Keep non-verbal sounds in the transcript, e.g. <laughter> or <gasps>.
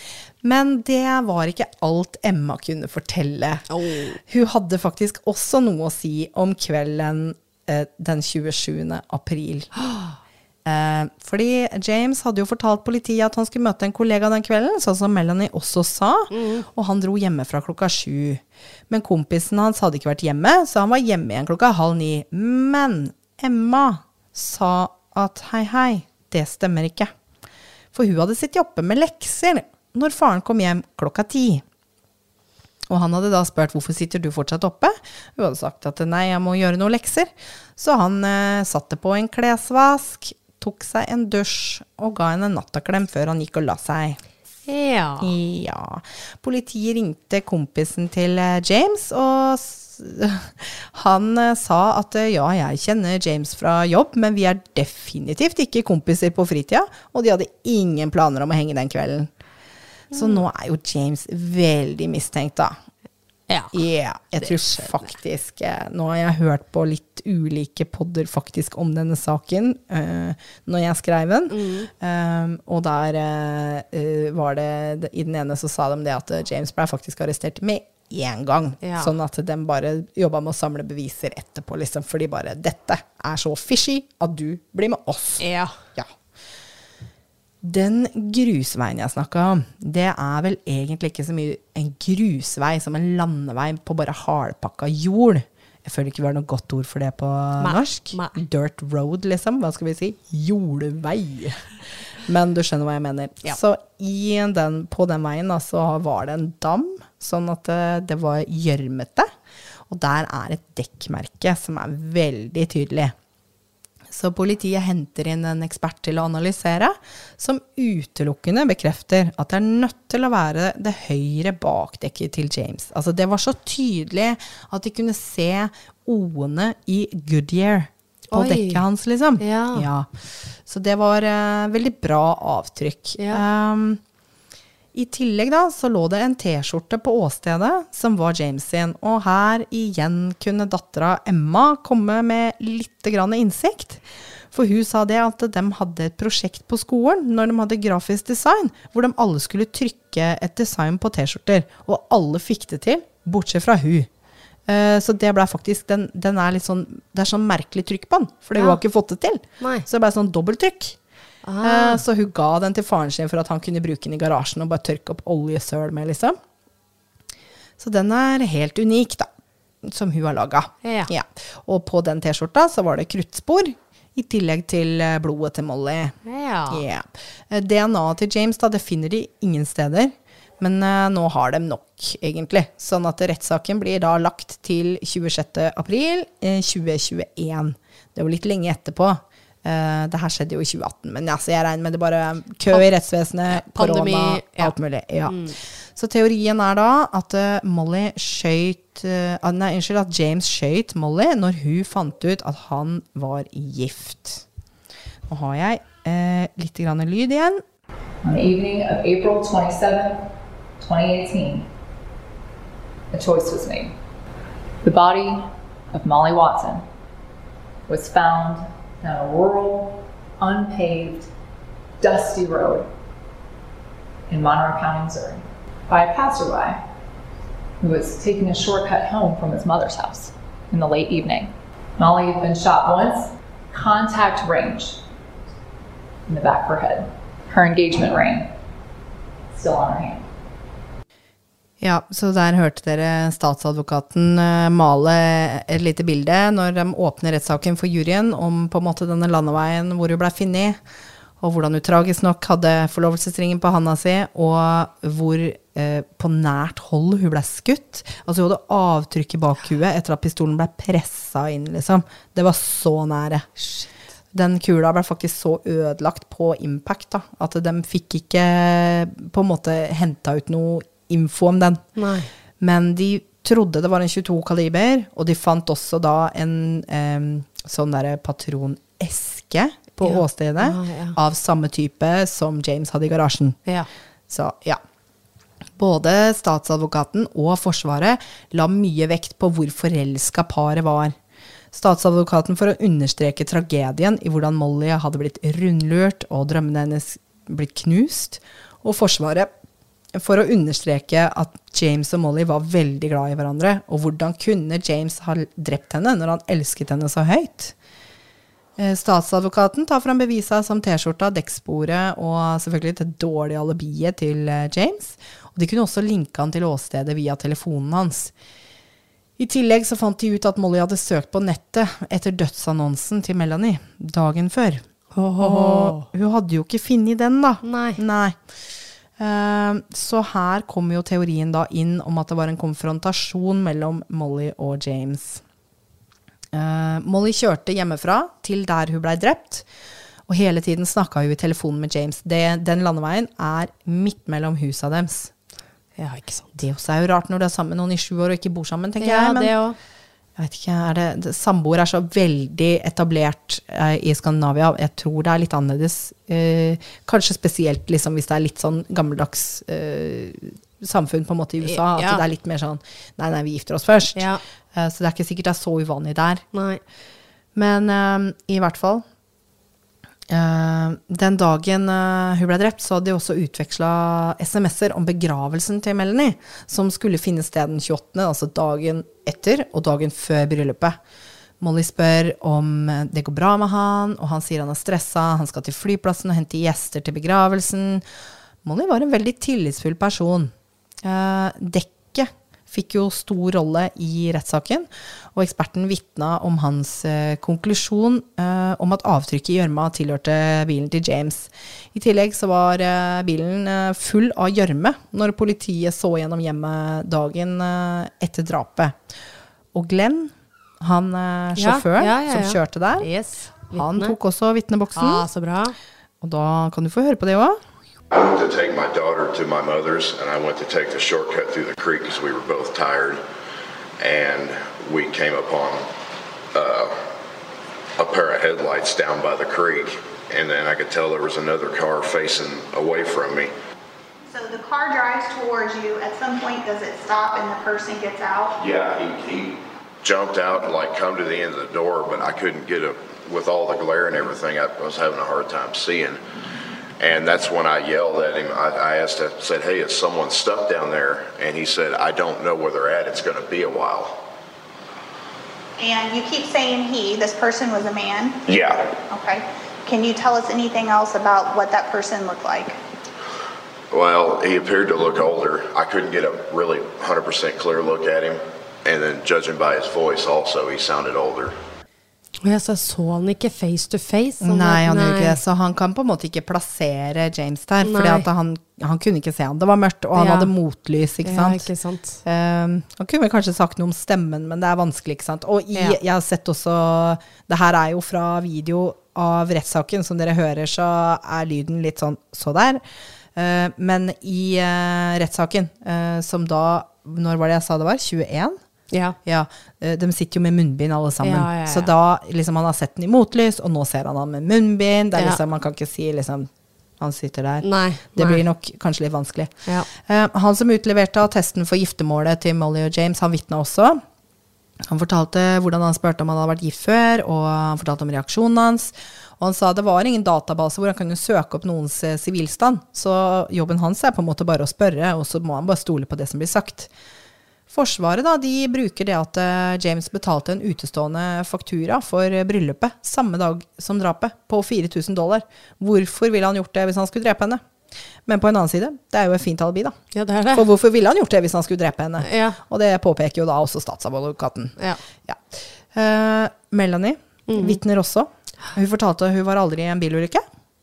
Men det var ikke alt Emma kunne fortelle. Oh. Hun hadde faktisk også noe å si om kvelden eh, den 27. april. <gasps> Eh, fordi James hadde jo fortalt politiet at han skulle møte en kollega den kvelden, sånn som Melanie også sa, og han dro hjemmefra klokka sju. Men kompisen hans hadde ikke vært hjemme, så han var hjemme igjen klokka halv ni. Men Emma sa at hei, hei, det stemmer ikke. For hun hadde sittet oppe med lekser når faren kom hjem klokka ti. Og han hadde da spurt hvorfor sitter du fortsatt oppe. Hun hadde sagt at nei, jeg må gjøre noen lekser. Så han eh, satte på en klesvask, tok seg en dusj og ga henne en nattaklem før han gikk og la seg. Ja. Ja. Politiet ringte kompisen til eh, James, og <laughs> han eh, sa at eh, ja, jeg kjenner James fra jobb, men vi er definitivt ikke kompiser på fritida, og de hadde ingen planer om å henge den kvelden. Så nå er jo James veldig mistenkt, da. Ja. Ja, jeg tror skjønner faktisk eh, Nå har jeg hørt på litt ulike podder faktisk om denne saken uh, når jeg skrev den. Mm. Um, og der eh, var det I den ene så sa de det at James ble faktisk arrestert med én gang. Ja. Sånn at de bare jobba med å samle beviser etterpå, liksom. Fordi bare 'Dette er så fishy at du blir med oss'. Ja. Ja. Den grusveien jeg snakka om, det er vel egentlig ikke så mye en grusvei som en landevei på bare hardpakka jord. Jeg føler ikke vi har noe godt ord for det på Nei, norsk. nei. Dirt road, liksom. Hva skal vi si? Jordvei. Men du skjønner hva jeg mener. Ja. Så i den, på den veien da, så var det en dam, sånn at det, det var gjørmete. Og der er et dekkmerke som er veldig tydelig. Så politiet henter inn en ekspert til å analysere, som utelukkende bekrefter at det er nødt til å være det høyre bakdekket til James. Altså det var så tydelig at de kunne se O-ene i Goodyear på Oi. dekket hans, liksom. Ja. Så det var uh, veldig bra avtrykk. Ja. Um, i tillegg da, så lå det en T-skjorte på åstedet som var James sin, og her igjen kunne dattera Emma komme med litt grann innsikt. For hun sa det at de hadde et prosjekt på skolen når de hadde grafisk design, hvor de alle skulle trykke et design på T-skjorter, og alle fikk det til, bortsett fra hun. Eh, Så det ble faktisk, den, den er litt sånn, det er sånn merkelig trykk på den, hun Ja. har ikke fått det til. Nei. Så det ble sånn dobbelttrykk. Ah. Eh, Så hun ga den til faren sin for at han kunne bruke den i garasjen og bare tørke opp oljesøl med, liksom. Så den er helt unik, da, som hun har laga. Ja. Og på den T-skjorta så var det kruttspor, i tillegg til eh, blodet til Molly. Ja. Ja. Eh, DNA-et til James da, det finner de ingen steder. Men uh, nå har de nok, egentlig. Sånn at rettssaken blir da lagt til 26. april eh, 2021. Det var litt lenge etterpå. Eh, det her skjedde jo i 2018, men altså, jeg regner med det bare kø i rettsvesenet, korona, ja. alt mulig. Ja. Så teorien er da at uh, Molly skjøt eh, ah, Nei, unnskyld, at James skjøt Molly når hun fant ut at han var gift. Nå har jeg uh, litt grann lyd igjen. On the evening of April 27, 2018, a choice was made. The body of Molly Watson was found down a rural, unpaved, dusty road in Monroe County, Missouri, by a passerby who was taking a shortcut home from his mother's house in the late evening. Molly had been shot once, contact range in the back of her head. Her engagement ring still on her hand. Ja, så der hørte dere statsadvokaten eh, male et lite bilde når de åpner rettssaken for juryen om på en måte denne landeveien hvor hun ble funnet, og hvordan hun tragisk nok hadde forlovelsesringen på handa si, og hvor eh, på nært hold hun ble skutt. Altså hun hadde avtrykk i bakhuet etter at pistolen ble pressa inn, liksom. Det var så nære. Den kula ble faktisk så ødelagt på impact da, at de fikk ikke på en måte henta ut noe info om den. Nei. Men de trodde det var en 22 kaliber, og de fant også da en um, sånn derre patroneske på Ja. åstedet Ah, ja. av samme type som James hadde i garasjen. Ja. Så ja. Både statsadvokaten og Forsvaret la mye vekt på hvor forelska paret var. Statsadvokaten for å understreke tragedien i hvordan Molly hadde blitt rundlurt og drømmene hennes blitt knust, og Forsvaret for å understreke at James og Molly var veldig glad i hverandre, og hvordan kunne James ha drept henne når han elsket henne så høyt? Eh, Statsadvokaten tar fram bevisa som T-skjorta, dekksporet og selvfølgelig det dårlige alibiet til eh, James. Og de kunne også linke han til åstedet via telefonen hans. I tillegg så fant de ut at Molly hadde søkt på nettet etter dødsannonsen til Melanie dagen før. Og hun hadde jo ikke funnet den, da. Nei. Eh, så her kommer jo teorien da inn om at det var en konfrontasjon mellom Molly og James. Eh, Molly kjørte hjemmefra til der hun blei drept, og hele tiden snakka hun i telefonen med James. Det, den landeveien er midt mellom husa deres. Ja, ikke sant. Det også er jo rart når du er sammen med noen i sju år og ikke bor sammen, tenker Ja, jeg. Men det òg. Jeg vet ikke, er det, det, Samboer er så veldig etablert eh, i Skandinavia. Jeg tror det er litt annerledes. Eh, kanskje spesielt liksom, hvis det er litt sånn gammeldags eh, samfunn på en måte i USA. At Ja. det er litt mer sånn Nei, nei, vi gifter oss først. Ja. Eh, så det er ikke sikkert det er så uvanlig der. Nei. Men eh, i hvert fall Den dagen eh, hun ble drept, så hadde de også utveksla SMS-er om begravelsen til Melanie, som skulle finne sted den 28., altså dagen etter og dagen før bryllupet. Molly spør om eh, det går bra med han, og han sier han er stressa, han skal til flyplassen og hente gjester til begravelsen. Molly var en veldig tillitsfull person. Eh, dekket fikk jo stor rolle i rettssaken, og eksperten vitna om hans eh, konklusjon eh, om at avtrykket i gjørma tilhørte bilen til James. I tillegg så var eh, bilen eh, full av gjørme når politiet så gjennom hjemmet dagen eh, etter drapet. Og Glenn, han eh, Ja, sjåføren ja, ja, som kjørte der, Yes. han tok også vitneboksen. Ah, så bra. Og da kan du få høre på det òg. I went to take my daughter to my mother's, and I went to take the shortcut through the creek because we were both tired. And we came upon uh, a pair of headlights down by the creek, and then I could tell there was another car facing away from me. So the car drives towards you. At some point, does it stop and the person gets out? Yeah, he, he jumped out and like come to the end of the door, but I couldn't get a with all the glare and everything. I was having a hard time seeing. And that's when I yelled at him. I, I asked, I said, "Hey, is someone stuck down there?" And he said, "I don't know where they're at. It's going to be a while." And you keep saying he, this person was a man. Yeah. Okay. Can you tell us anything else about what that person looked like? Well, he appeared to look older. I couldn't get a really 100% clear look at him. And then, judging by his voice, also, he sounded older. Og jeg så, så han ikke face to face? sånn Nei, han gjorde ikke det. Så han kan på en måte ikke plassere James der. For han, han kunne ikke se han. Det var mørkt, og han Ja. hadde motlys, ikke Ja, ikke sant. Um, han kunne vel kanskje sagt noe om stemmen, men det er vanskelig, ikke sant. Og i, Ja. jeg har sett også Det her er jo fra video av rettssaken. Som dere hører, så er lyden litt sånn så der. Uh, men i uh, rettssaken, uh, som da Når var det jeg sa det var? 21? Ja. Ja, eh, de sitter jo med munnbind alle sammen. Ja, ja. Så da liksom han har sett den i motlys, og nå ser han han med munnbind. Det er liksom, Man kan ikke si liksom han sitter der. Nei, Det nei. blir nok kanskje litt vanskelig. Ja. Eh, han som utleverte attesten for giftermålet til Molly og James, han vitna også. Han fortalte hvordan han spurte om han hadde vært gift før, og han fortalte om reaksjonen hans. Og han sa det var ingen database hvor han kunne søke opp noens eh, sivilstand. Så jobben hans er på en måte bare å spørre, og så må han bare stole på det som blir sagt. Forsvaret da, de bruker det at eh, James betalte en utestående faktura for eh, bryllupet samme dag som drapet, på 4000 dollar. Hvorfor ville han gjort det hvis han skulle drepe henne? Men på en annen side, det er jo et fint alibi, da. ja, det er det. For hvorfor ville han gjort det hvis han skulle drepe henne? Ja. Og det påpeker jo da også statsadvokaten. Ja. Ja. Uh, Melanie mm. vitner også. Hun fortalte at hun var aldri i en bilulykke.